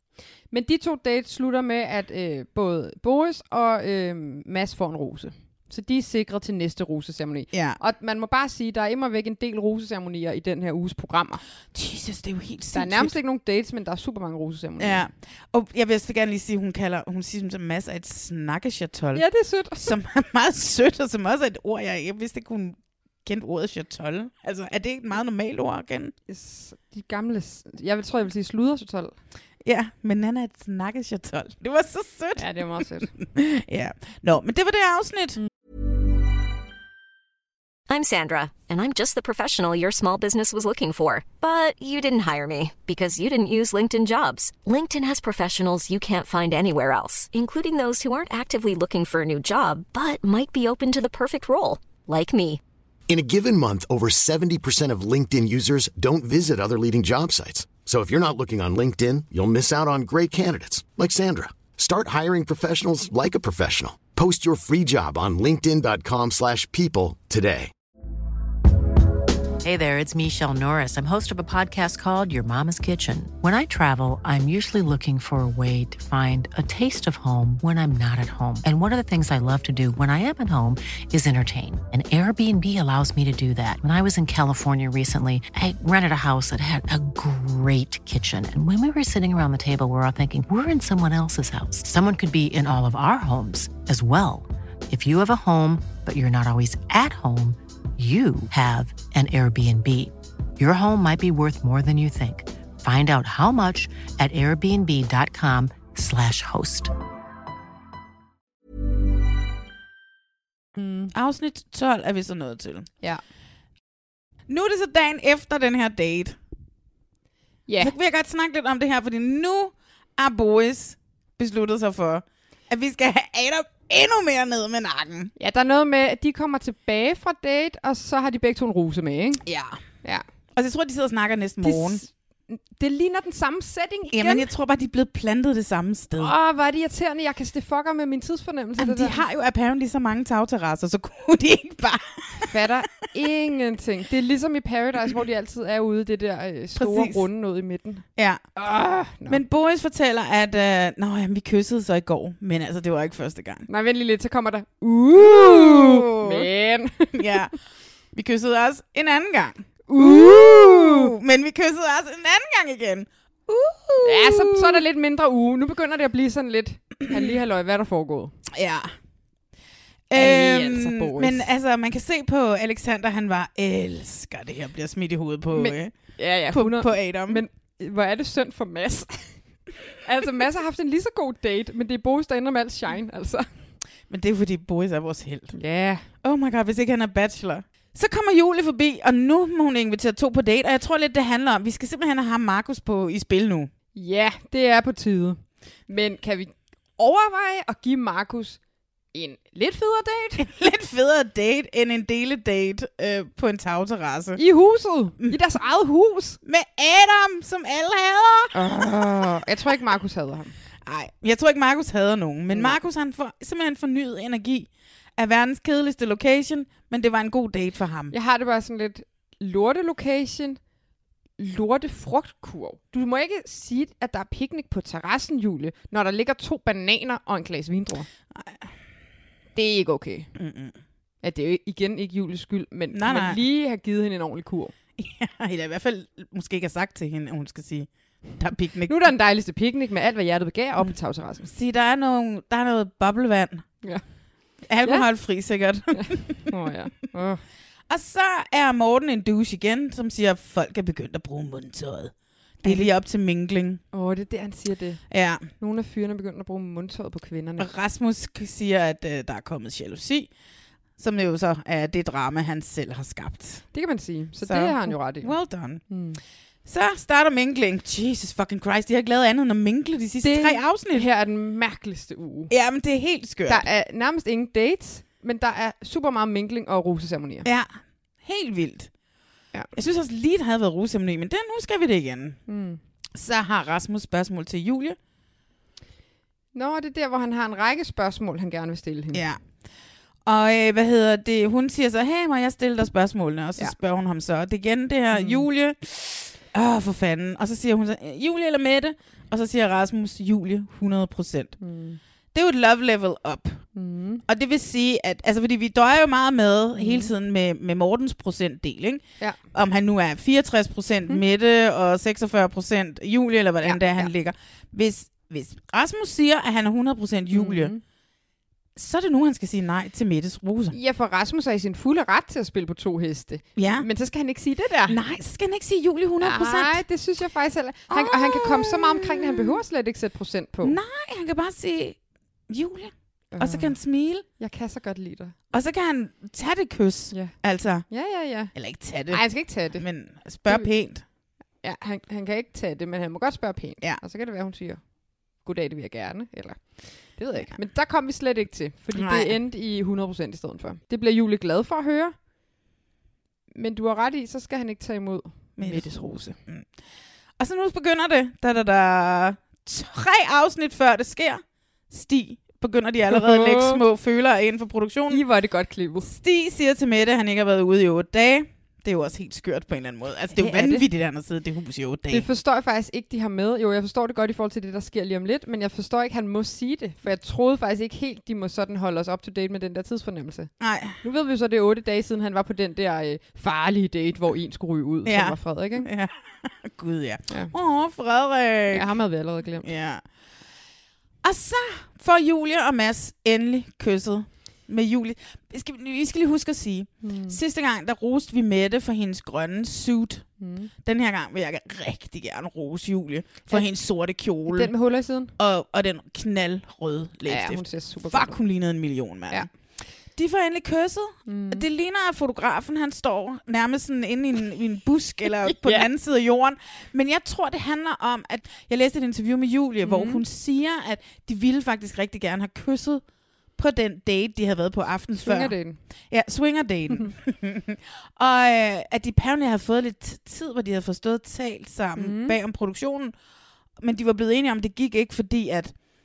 Men de to dates slutter med, at øh, både Boris og øh, Mads får en rose. Så de er sikre til næste roseceremoni. ja. Og man må bare sige, der er immer væk en del roseceremonier i den her uges programmer. Jesus, det er jo helt Der er sindssygt. nærmest ikke nogen dates, men der er super mange roseceremonier. Ja. Og jeg vil så gerne lige sige, hun kalder, hun siger som masser af et snakkechatol. ja, det er sødt. som er meget sødt, og som også er et ord, jeg, jeg vidste ikke, hun kendte ordet chatol. Altså, er det ikke et meget normalt ord igen? S- De gamle, s- jeg vil, tror, jeg vil sige sludersotol. Ja, men Nana er et snakkechatol. Det var så sødt. Ja, det er meget sødt. Ja. Nå, men det var det afsnit. I'm Sandra, and I'm just the professional your small business was looking for. But you didn't hire me because you didn't use LinkedIn jobs. LinkedIn has professionals you can't find anywhere else, including those who aren't actively looking for a new job but might be open to the perfect role, like me. In a given month, over 70% of LinkedIn users don't visit other leading job sites. So if you're not looking on LinkedIn, you'll miss out on great candidates like Sandra. Start hiring professionals like a professional. Post your free job on linkedin.com/people slash people today. Hey there, it's Michelle Norris. I'm host of a podcast called Your Mama's Kitchen. When I travel, I'm usually looking for a way to find a taste of home when I'm not at home. And one of the things I love to do when I am at home is entertain. And Airbnb allows me to do that. When I was in California recently, I rented a house that had a great kitchen. And when we were sitting around the table, we're all thinking, we're in someone else's house. Someone could be in all of our homes as well. If you have a home, but you're not always at home, you have an Airbnb. Your home might be worth more than you think. Find out how much at airbnb.com/slash host. Mm. Afsnit 12 er vi så nået til. Ja. Nu er det så dagen efter den her date. Ja, Så vil jeg godt snakke lidt om det her, fordi nu er Boris besluttet sig for, at vi skal have Adam endnu mere ned med nakken. ja, der er noget med, at de kommer tilbage fra date, og så har de begge to en rose med, ikke? Ja. Ja. Og jeg tror, de sidder og snakker næste De morgen. s- det ligner den samme setting igen. Jamen, jeg tror bare, de er blevet plantet det samme sted. Åh, hvor er det irriterende. Jeg kan det fucker med min tidsfornemmelse. Jamen, det de der. har jo apparently så mange tagterrasser, så kunne de ikke bare... fatter ingenting. Det er ligesom i Paradise, hvor de altid er ude i det der øh, store Præcis. runde noget i midten. Ja, Ah, nå. men Boris fortæller, at øh, Nå, jamen, vi kyssede så i går, men altså, det var ikke første gang. Nej, vent lige lidt, så kommer der... Uh, men... ja, vi kyssede også en anden gang. uh. Uh, men vi kyssede også en anden gang igen. Uh. Ja, så, så er der lidt mindre uge. Nu begynder det at blive sådan lidt... Han lige halløj, hvad er der foregået? Ja. Ej, Øhm, altså, Boris. men altså, man kan se på Alexander, han var, elsker det her, bliver smidt i hovedet på, Men- men, øh, Ja, ja, på, på Adam. Men hvor er det synd for Mads. altså, Mads har haft en lige så god date, men det er Boris, der ender med alt shine, altså. men det er fordi, Boris er vores held. Ja. Oh my god, hvis ikke han er bachelor. Så kommer Julie forbi, og nu må hun invitere to på date, og jeg tror lidt, det handler om, vi skal simpelthen have ham Markus på i spil nu. Ja, det er på tide. Men kan vi overveje at give Markus en lidt federe date Lidt federe date end en deledate øh, på en tagterrasse. i huset? I deres eget hus? Med Adam, som alle hader. Uh, jeg tror ikke, Markus hader ham. Nej, jeg tror ikke, Markus hader nogen. Men Markus han får simpelthen fornyet energi af verdens kedeligste location, men det var en god date for ham. Jeg har det bare sådan lidt lorte location, lorte frugtkurv. Du må ikke sige, at der er picnic på terrassen, Julie, når der ligger to bananer og en glas vindruer. Det er ikke okay. Mm-mm. Ja, det er jo igen ikke Julies skyld, men Nej, nej, man nej. lige har givet hende en ordentlig kur. Ja, eller i hvert fald måske ikke har sagt til hende, at hun skal sige, der er picnic. Nu er der den dejligste picnic med alt, hvad hjertet begærer, op på tagterrassen. Sige, der er, nogle, der er noget boblevand. Ja. Alkoholfri sikkert. Åh oh, ja. Oh. og så er Morten en douche igen, som siger, at folk er begyndt at bruge mundtøjet. Det er lige op til mingling. oh, det er der, han siger det. Ja, Nogle af fyrene er begyndt at bruge mundtøjet på kvinderne. og Rasmus siger, at øh, der er kommet jalousi, som jo så er det drama, han selv har skabt. Det kan man sige. Så, så. det har han jo ret i. Well done. Mm. Så starter mingling. Jesus fucking Christ, de har ikke lavet andet end at mingle de sidste Det- det... tre afsnit. Her er den mærkeligste uge. Jamen, det er helt skørt. Der er nærmest ingen dates, men der er super meget mingling og roseceremonier. Ja, helt vildt. Ja. Jeg synes også lige, det havde været rusemni, men det, nu skal vi det igen. Mm. Så har Rasmus spørgsmål til Julie. Nå, det er der, hvor han har en række spørgsmål, han gerne vil stille hende. Ja. Og øh, hvad hedder det? Hun siger så, hey, må jeg stille dig spørgsmålene? Og så Ja. ja. spørger hun ham så. Det er igen det her, Mm. mm. Julie. Åh, for fanden. Og så siger hun så, "Øh, Julie eller Mette? Og så siger Rasmus, Julie, 100 procent. Mm. Det er jo et love level up. Mm. Og det vil sige, at altså, fordi vi døjer jo meget med hele tiden med, med Mortens procentdel, ikke? Ja. om han nu er 64 procent Mm. Mette og 46 procent Julie, eller hvordan Ja, ja, det er, han ja. ja. ligger. Hvis, hvis Rasmus siger, at han er 100 procent Julie, mm. Mm. så er det nu, han skal sige nej til Mettes roser. Ja, for Rasmus er i sin fulde ret til at spille på to heste. Ja. Men så skal han ikke sige det der. Nej, så skal han ikke sige Julie 100 procent. Nej, det synes jeg faktisk heller. Han, og han kan komme så meget omkring det, han behøver slet ikke sætte procent på. Nej, han kan bare sige Julie, og så kan han smile, Øh, Jeg kan så godt lide dig. og så kan han tage det kys, Ja. altså. Ja, ja, ja. Eller ikke tage det, Nej, han skal ikke tage det. men spørg Det- pænt. Ja, han, han kan ikke tage det, men han må godt spørge pænt. Ja. Og så kan det være, hun siger, goddag, det vil jeg gerne, eller det ved jeg ikke. Men der kom vi slet ikke til, fordi Nej. Nej. det endte i 100% i stedet for. Det bliver Julie glad for at høre, men du har ret i, så skal han ikke tage imod Mettes rose. Mm. Og så nu begynder det. Da, da, da. Tre afsnit før det sker, Stig begynder de allerede at lægge små følere inden for produktionen. I var det godt klippet. Stig siger til Mette, at han ikke har været ude i otte dage. Det er jo også helt skørt på en eller anden måde. Altså, det er jo Det er det. vanvittigt, at han har siddet i det hus i otte dage. Det forstår jeg faktisk ikke, de har med. Jo, jeg forstår det godt i forhold til det, der sker lige om lidt, men jeg forstår ikke, han må sige det. For jeg troede faktisk ikke helt, de må sådan holde os up to date med den der tidsfornemmelse. Nej, Nu ved vi jo så, det er otte dage siden, han var på den der øh, farlige date, hvor en skulle ryge ud, ja. Ja. som var Frederik, ikke? ja. Gud, ja. Ja. Åh, Frederik. Ja, ham havde vi allerede glemt. Ja. Og så får Julie og Mads endelig kysset med Julie. Vi skal, vi skal lige huske at sige, Hmm. mm. sidste gang, der roste vi Mette for hendes grønne suit. Mm. Den her gang vil jeg rigtig gerne rose Julie for Ja. hendes sorte kjole Den med huller i siden? og, og den knaldrøde Ja, læbstift. hun ser super Fuck, godt ud. hun lignede en million, mand. Ja. Ja. De får endelig kysset, mm. og det ligner, at fotografen han står nærmest sådan inde i en, i en busk eller på ja. den anden side af jorden. Men jeg tror, det handler om, at jeg læste et interview med Julie, mm. hvor hun siger, at de ville faktisk rigtig gerne have kysset på den date, de havde været på aftenen før. Fingerdaten. Ja, swingerdaten. Mhm. og øh, at de apparently havde fået lidt tid, hvor de havde forstået talt sammen Mhm. mm. bag om produktionen. Men de var blevet enige om, at det gik ikke, fordi at